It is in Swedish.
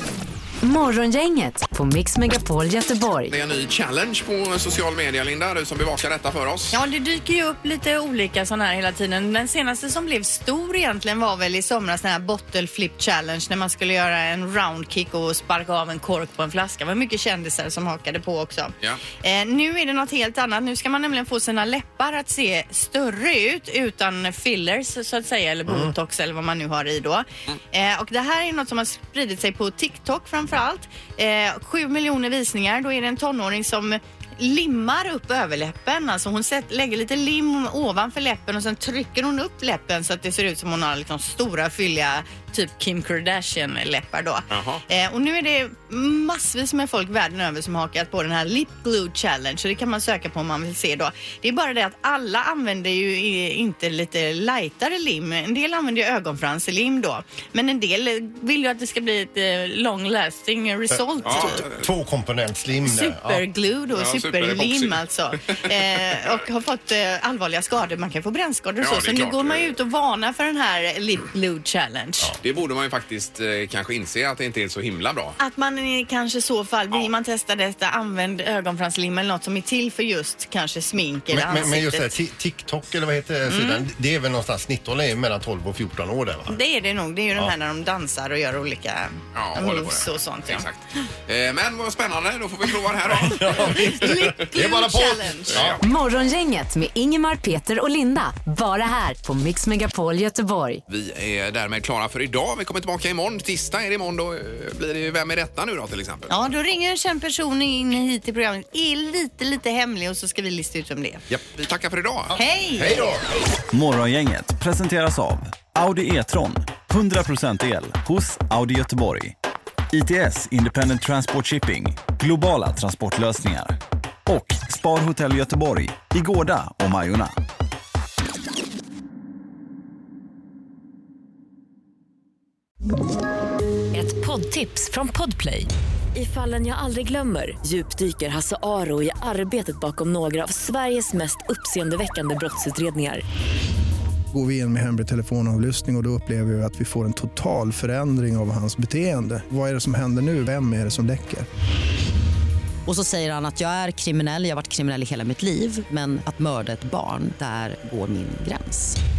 Morgongänget på Mix Megapol Göteborg. Det är en ny challenge på social media Linda, du som bevakar detta för oss. Ja, det dyker ju upp lite olika sådana här hela tiden. Den senaste som blev stor egentligen var väl i somras den här bottle flip challenge när man skulle göra en round kick och sparka av en kork på en flaska. Det var mycket kändisar som hakade på också. Ja. Eh, nu är det något helt annat. Nu ska man nämligen få sina läppar att se större ut utan fillers så att säga eller botox eller vad man nu har i då. Eh, och det här är något som har spridit sig på TikTok framför allt. Eh, sju miljoner visningar. Då är det en tonåring som limmar upp överläppen. Alltså hon sätt, lägger lite lim ovanför läppen och sen trycker hon upp läppen så att det ser ut som hon har liksom stora fylliga typ Kim Kardashian-läppar då. Jaha. Eh, och nu är det massvis med folk världen över som har hakat på den här Lip Glue Challenge. Så det kan man söka på om man vill se då. Det är bara det att alla använder ju i- inte lite lightare lim. En del använder ju ögonfranslim då. Men en del eh, vill ju att det ska bli ett eh, long lasting result. Ja, typ. Tvåkomponentslim där. Ja. Superglue då, Ja, superlim superepoxy. alltså. Eh, och har fått eh, allvarliga skador. Man kan få brännskador och Ja, så. det är Så nu klart. går man ju ut och varnar för den här Lip Glue Challenge. Det borde man ju faktiskt eh, kanske inse att det inte är så himla bra. Att man i kanske så fall, vill man testa detta, använd ögonfranslim eller något som är till för just kanske smink eller Men, men, men just det här, ansiktet. Ti- TikTok eller vad heter sidan? Det är väl någonstans snittåldern är mellan 12 och 14 år där va? Det är det nog. Det är ju de här när de dansar och gör olika Ja, håller på moves det. och sånt. Ja. Exakt. Eh, Men vad spännande, då får vi prova det här då. Lip Det är Glue bara på. Challenge. Ja. Morgongänget med Ingemar, Peter och Linda. Bara här på Mix Megapol Göteborg. Vi är därmed klara för idag. Vi kommer tillbaka imorgon. Tisdag är det imorgon. Då eh, blir det ju Vem är detta nu då till exempel? Ja, då ringer en känd person in hit i programmet. Är lite, lite hemlig och så ska vi lista ut vem det är. Japp, Vi tackar för idag. Hej! Hej då! Morgongänget presenteras av Audi E-tron. 100% el hos Audi Göteborg. ITS Independent Transport Shipping. Globala transportlösningar. Och Spar Hotel Göteborg i Gårda och Majorna. Ett poddtips från Podplay. I fallen jag aldrig glömmer djupdyker Hasse Aro i arbetet bakom några av Sveriges mest uppseendeväckande brottsutredningar. Går vi in med hemlig telefonavlyssning och, och då upplever vi att vi får en total förändring av hans beteende. Vad är det som händer nu? Vem är det som läcker? Och så säger han att jag är kriminell, jag har varit kriminell i hela mitt liv men att mörda ett barn, där går min gräns.